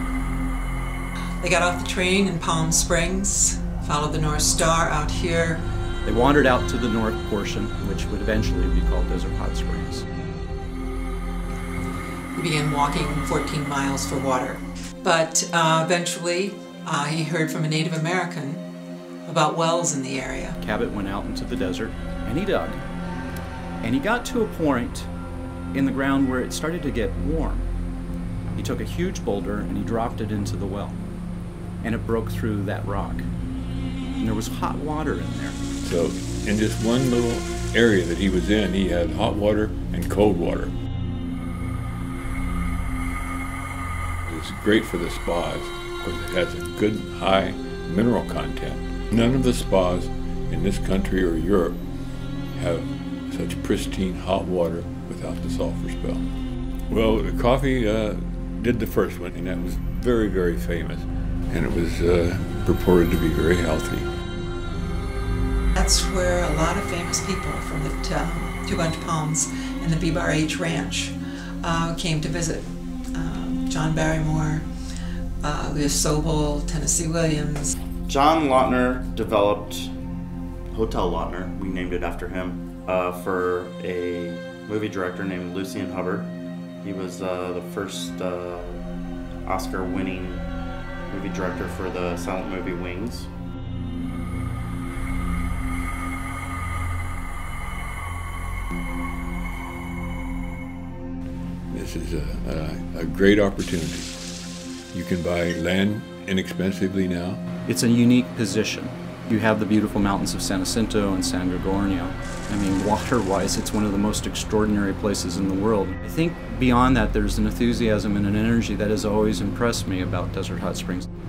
They got off the train in Palm Springs, followed the North Star out here. They wandered out to the north portion, which would eventually be called Desert Hot Springs. He began walking 14 miles for water. But uh, eventually, uh, he heard from a Native American about wells in the area. Cabot went out into the desert and he dug. And he got to a point in the ground where it started to get warm. He took a huge boulder and he dropped it into the well. And it broke through that rock. And there was hot water in there. So, in just one little area that he was in, he had hot water and cold water. It's great for the spas because it has a good high mineral content. None of the spas in this country or Europe have such pristine hot water without the sulfur smell. Well, the coffee uh, did the first one, and that was very, very famous, and it was uh, purported to be very healthy. That's where a lot of famous people from the uh, Two Bunch Palms and the B-Bar H Ranch uh, came to visit. Um, John Barrymore, uh, Leah Sobel, Tennessee Williams. John Lautner developed Hotel Lautner, we named it after him, uh, for a movie director named Lucien Hubbard. He was uh, the first uh, Oscar winning movie director for the silent movie Wings. This is a, a, a great opportunity. You can buy land inexpensively now. It's a unique position. You have the beautiful mountains of San Jacinto and San Gorgonio. I mean, water-wise, it's one of the most extraordinary places in the world. I think beyond that, there's an enthusiasm and an energy that has always impressed me about Desert Hot Springs.